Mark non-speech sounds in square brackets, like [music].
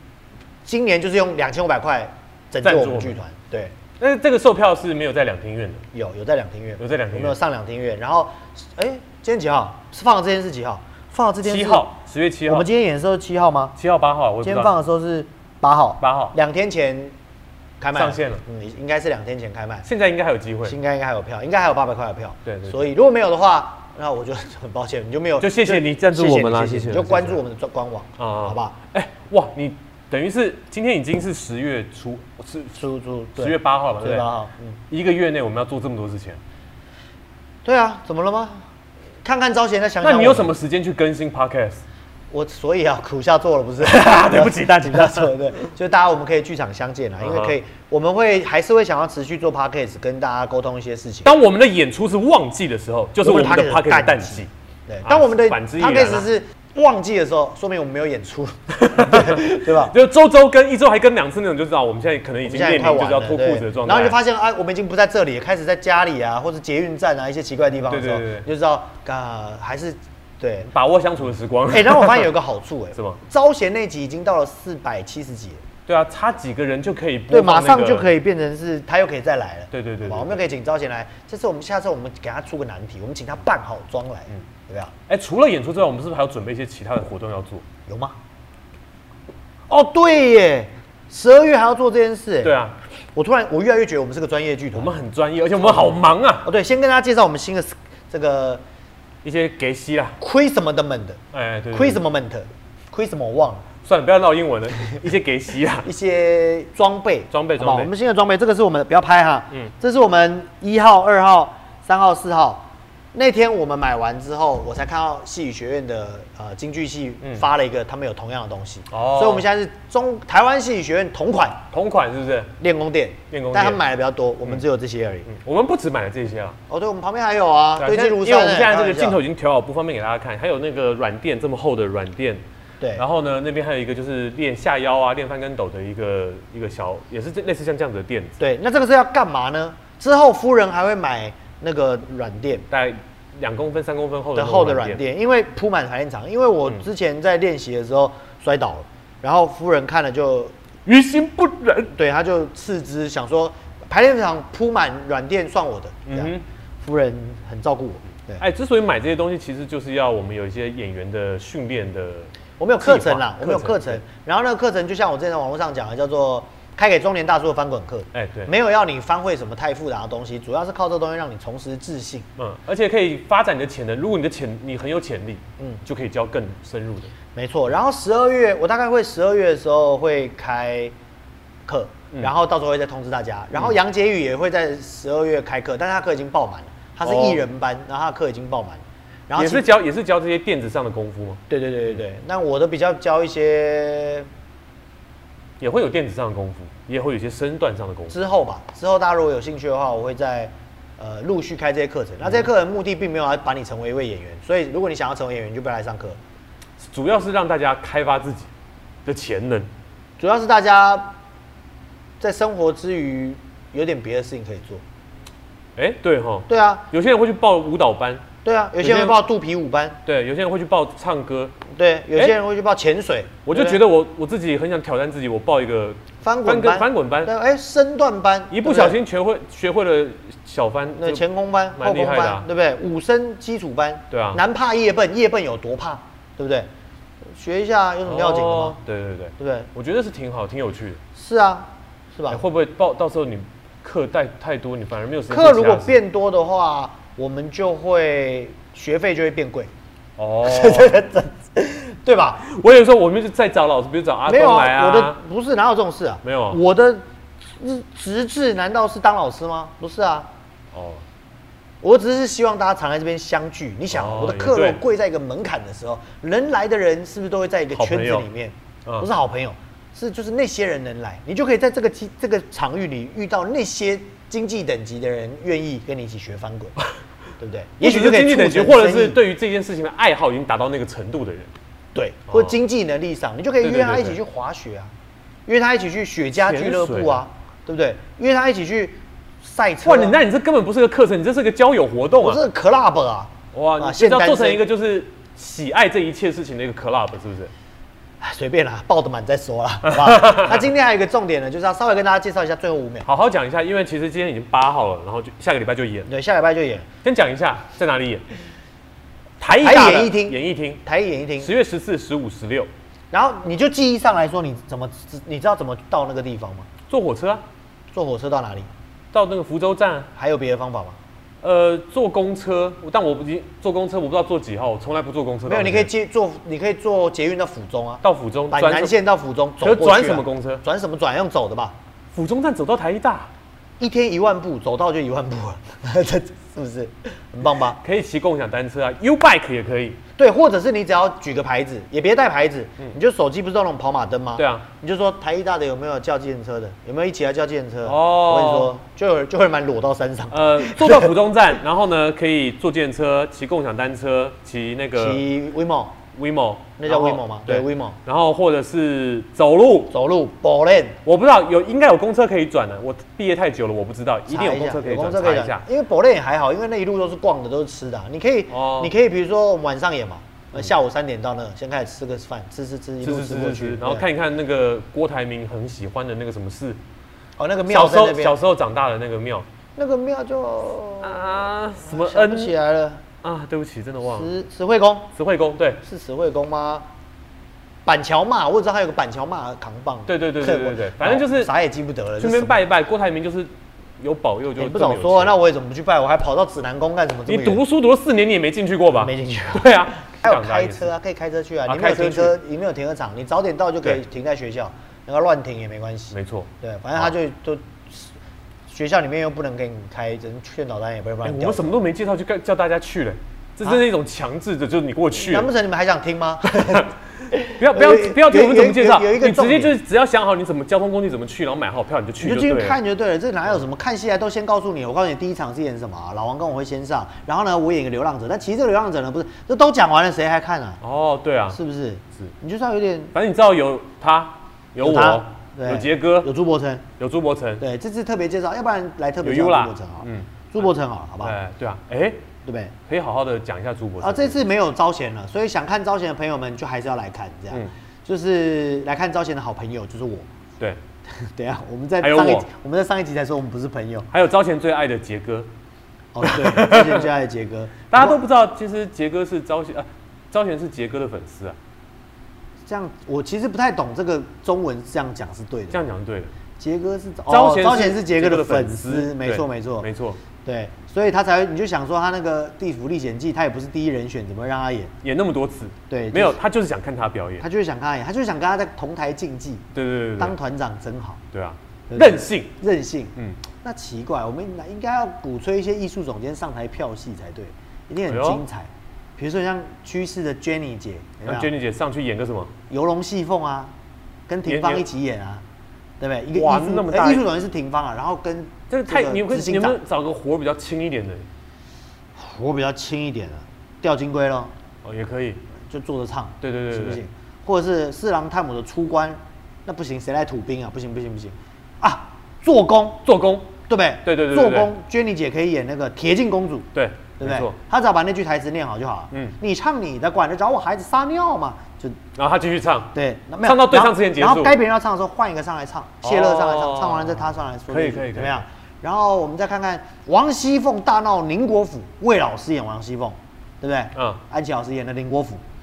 今年就是用两千五百块拯救我们剧团。对，那这个售票是没有在两厅院的，有有在两厅院，有在两厅有院没有上两厅院？然后，哎，今天几号？是放的这天是几号？放的这天是七号，。十月七号。我们今天演的时候是七号吗？七号八号，我也不今知天道放的时候是八号。 8号两天前开卖上线了嗯，应该是两天前开卖。现在应该还有机会，应该应该还有票，应该还有八百块的票。对对对所以如果没有的话，那我就 [laughs] 很抱歉，你就没有。就谢谢你赞助我们啦谢谢谢你就谢谢关注我们的官网，啊好不好？哎、哇，你等于是今天已经是十月初，是出租十月八号了嘛，十对月不八对？号，嗯，一个月内我们要做这么多事情，对啊，怎么了吗？看看招贤再想想。那你有什么？时间去更新 podcast？我所以啊，苦下做了不是？ [laughs] 对不起大家啊苦下做了， [laughs] 对，就是大家我们可以剧场相见啊啦，因为可以，我们会还是会想要持续做 podcast，跟大家沟通一些事情。当我们的演出是旺季的时候，就是我们的 podcast 的 podcast 淡淡季季。对啊，当我们的反之亦然啊 podcast 是旺季的时候，说明我们没有演出， [laughs] 对对吧？就周周更一周还更两次那种，就知道我们现在可能已经现在面也临快就是晚要了，脱裤子的状对态。然后你就发现啊，我们已经不在这里，开始在家里啊，或者捷运站啊一些奇怪的地方的时候，对对对对你就知道啊，还是 [laughs] 对。把握相处的时光。哎、然后我发现有一个好处、哎，什么？招贤那集已经到了四百七十集了，对啊，差几个人就可以播对，放那马个上就可以变成是他又可以再来了。对对对对好吧对我们又可以请招贤来。这次我们下次我们给他出个难题，我们请他扮好妆来，嗯，有没有？哎、除了演出之外，我们是不是还要准备一些其他的活动要做？有吗？哦，对耶，十二月还要做这件事、哎对，啊，我突然我越来越觉得我们是个专业剧我团。们很专业，而且我们好忙啊，哦，对，先跟大家介绍我们新的这个一些给息啦，亏什么的们的。哎、对对对 Christmas，亏什么我忘了算了，不要闹英文了，一些给息啦。一些装备，装备好不好装备我们新的装备，这个是我们不要拍哈，嗯嗯，这是我们一号、二号、三号、四号那天我们买完之后，我才看到戏语学院的呃京剧系嗯发了一个，他们有同样的东西，哦，哦所以我们现在是中台湾戏语学院同款同款是不是？练功店，练功店但他们买的比较多，我们只有这些而已。嗯，我们不止买了这些啊，哦，对，我们旁边还有啊，对啊堆积现如在因为山、我们现在这开个玩笑镜头已经调好，不方便给大家看。还有那个软垫这么厚的软垫，对，然后呢，那边还有一个就是练下腰啊、练翻跟斗的一个一个小，也是这类似像这样子的垫子，对，那这个是要干嘛呢？之后夫人还会买那个软垫。大概两公分、三公分厚的的嗯那种厚的软。垫，因为铺满排练场。因为我之前在练习的时候摔倒了，然后夫人看了就于心不忍，对，他就斥资想说，排练场铺满软垫算我的，这样嗯哼夫人很照顾我，对，哎，之所以买这些东西，其实就是要我们有一些演员的训练的我们有课程啦计划，我们有课程，然后那个课程就像我之前在网络上讲的，叫做开给中年大叔的翻滚课。哎对没有要你翻会什么太复杂的东西，主要是靠这东西让你重拾自信。嗯，而且可以发展你的潜能。如果你的潜你很有潜力，嗯嗯，就可以教更深入的。没错，然后十二月我大概会十二月的时候会开课，嗯然后到时候会再通知大家。然后杨洁宇也会在十二月开课，但是他课已经爆满了，他是哦艺人班，然后他课已经爆满了。然后也其是教也是教这些垫子上的功夫吗？对对对对对，那我的比较教一些也会有垫子上的功夫，也会有一些身段上的功夫。之后吧，之后大家如果有兴趣的话，我会在呃陆续开这些课程。那这些课嗯程目的并没有要把你成为一位演员，所以如果你想要成为演员，你就不要来上课。主要是让大家开发自己的潜能。主要是大家在生活之余有点别的事情可以做。哎、对哈，对啊，有些人会去报舞蹈班，对啊，有些有些人人会报肚皮舞班，对，有些人会去报唱歌。对，有哎些人会去报潜水。我就对不对觉得我我自己很想挑战自己，我报一个翻滚班、翻滚班对，哎，身段班，一不小对对心学会学会了小翻，那就前空班、蛮后厉空害的啊班，对不对？武生基础班，对啊男怕夜笨，夜笨有多怕，对不对？学一下有什么要紧的哦吗？对对对，对不对？我觉得是挺好，挺有趣的。是啊，是哎吧？会不会报到时候你课带太多，你反而没有时间做课如其他果事变多的话，我们就会学费就会变贵， [laughs] 哦，对吧？我有时候我们就再找老师，比如找阿没有东来我的啊，不是哪有这种事啊？没有啊我的日职志难道是当老师吗？不是啊，哦，我只是希望大家常在这边相聚。你想，哦我的也课如对果贵在一个门槛的时候，能来的人是不是都会在一个好圈朋子友里面？嗯不是好朋友，是就是那些人能来，你就可以在这个机这个场域里遇到那些经济等级的人愿意跟你一起学翻 [laughs] 滚，对不对？也许就是可以经济等促级，成或者生意是对于这件事情的爱好已经达到那个程度的人，对，哦或经济能力上，你就可以对对约他对一对起去滑雪啊，约他一起去雪茄俱乐部啊，对不对？约他一起去赛车、哇，啊。你那你这根本不是个课程，你这是个交友活动我啊是！个 club 啊，哇，你啊这现要单做成身一个就是喜爱这一切事情的一个 club，是不是？哎 [laughs] 随便啦，报的满再说啦， [laughs] 好不好？那今天还有一个重点呢，就是要稍微跟大家介绍一下最后五秒。好好讲一下，因为其实今天已经八号了，然后就下个礼拜就演。对，下礼拜就演先讲一下在哪里演，台艺台艺大的演艺厅演艺厅，台艺演艺厅十，月十四、十五、十六，然后你就记忆上来说，你怎么你知道怎么到那个地方吗？坐火车啊，坐火车到哪里？到那个福州站啊、还有别的方法吗？呃，坐公车，我但我不经坐公车，我不知道坐几号，我从来不坐公车到没有，你那边。可以接坐，你可以坐捷运到府中啊，到府中板什南么线到府中走可是过去啊转什么公车转什么转？用走的吧？府中站走到台一大，一天一万步，走到就一万步了， [laughs] 这是不是很棒吧？可以骑共享单车啊，U Bike 也可以。对，或者是你只要举个牌子，也别带牌子，嗯你就手机不是都那种跑马灯吗？对啊，你就说台艺大的有没有叫计程车的，有没有一起来叫计程车？我哦跟你说，就有人就会蛮裸到山上，呃，坐到府中站，然后呢，可以坐电车、骑共享单车、骑那个骑 WeMo， WeMo，那叫然 WeMo 后吗对 WeMo 然后或者是走路，走路 b o l e n 我不知道有应该有公车可以转的、我毕业太久了，我不知道，一定有公车可以有公转，车可以查转一下。，因为 b o l e n 也还好，因为那一路都是逛的，都是吃的啊、你可以，哦你可以比如说我们晚上演嘛，呃下午三点到那，先开始吃个饭，吃吃吃，一吃路吃吃吃过吃去吃，，然后对看一看那个郭台铭很喜欢的那个什么事，哦那个小庙时在那候小边，时候长大的那个庙那个庙就啊，什么想不起恩来了，啊，对不起，真的忘了，石石惠宫。慈惠宫对，是石惠公吗？板桥骂，我只知道他有个板桥骂扛棒。哦对对对对对对对反正就是啥也记不得了。顺这什便么拜一拜，郭台铭就是有保佑就哎这么有钱、不早说啊，那我也怎么不去拜？我还跑到指南宫干什么？这你么远读书读了四年，你也没进去过吧？没进去过。 [laughs] 对啊，还有港大开也是车啊，可以开车去啊。啊你没有开车停去车，你没有停车场，你早点到就可以对停在学校，然后乱停也没关系。没错。对，反正他就都学校里面又不能给你开，人劝导单也不会哎、帮你我调们。什么都没介绍，就叫叫大家去了，这真是一种强制的，就是你过去了难不成你们还想听吗？不要不要有一不要听我们怎么介绍，有有有一个你直接重点就是只要想好你怎么交通工具怎么去，然后买好票你就去你就就进对去了。看就对了，这哪有什么看戏啊？都先告诉你，我告诉你第一场是演什么、啊，老王跟我会先上，然后呢，我演一个流浪者，但其实这个流浪者呢，不是这都讲完了，谁还看啊？哦，对啊，是不是？是你就是要有点反正你知道有他，有我他，有杰哥，有朱柏成，有朱柏成，对，这次特别介绍，要不然来特别有介绍 U 啦朱柏成好了，嗯嗯，朱柏成好了，好不好？哎，对啊，哎、对不对？可以好好的讲一下朱柏成。啊，这次没有招贤了，所以想看招贤的朋友们就还是要来看，这样，嗯就是来看招贤的好朋友就是我， [laughs] 对，等一下，我们在还有上一我集我们在上一集才说我们不是朋友还有招贤最爱的杰哥，哦，对，之前最爱的杰哥， [laughs] 大家都不知道，其实杰哥是招贤，呃，招贤是杰哥的粉丝啊，这样，我其实不太懂这个中文这样讲是对这的。样讲是对的。杰哥是哦招贤招贤是杰哥的的粉丝，丝，没错对没错没错，对，所以他才会你就想说他那个《地府历险记》，他也不是第一人选，怎么会让他演？演那么多次，对没有就是他就是想看他表演他，就是想跟他演，他就是想跟他在同台竞技，对对对对，当团长真好，对啊，对对任性，任性。嗯，那奇怪，我们应该要鼓吹一些艺术总监上台票戏才对，一定哎很呦精彩。比如说像趋势的 Jenny 姐，有没让有啊 Jenny 姐上去演个什么？游龙戏凤啊，跟廷芳演一起演啊，对不对？一个哇艺术那么哎大艺术总监是廷芳啊，然后跟这个太，个你们执你行长们找个活比较轻一点的我比较轻一点的，吊金龟咯，哦，也可以。就坐着唱，对对对对行不对行？或者是四郎探母的出关，那不行，谁来吐兵啊？不行不行不行，啊，做工做工，对不对？对对对对做对工，Jenny 姐可以演那个铁镜公主，对，对不没对错。？她只要把那句台词念好就好了。嗯你唱你的，管得着我孩子撒尿吗？就然后他继续唱，对，那没有唱到对然后唱之前结束然后该别人要唱的时候换一个上来唱，谢乐上来唱，哦唱完了再他上来说可以这句可以可以怎么样？然后我们再看看王熙凤大闹宁国府，魏老师演王熙凤，对不对？嗯安琪老师演的宁国府，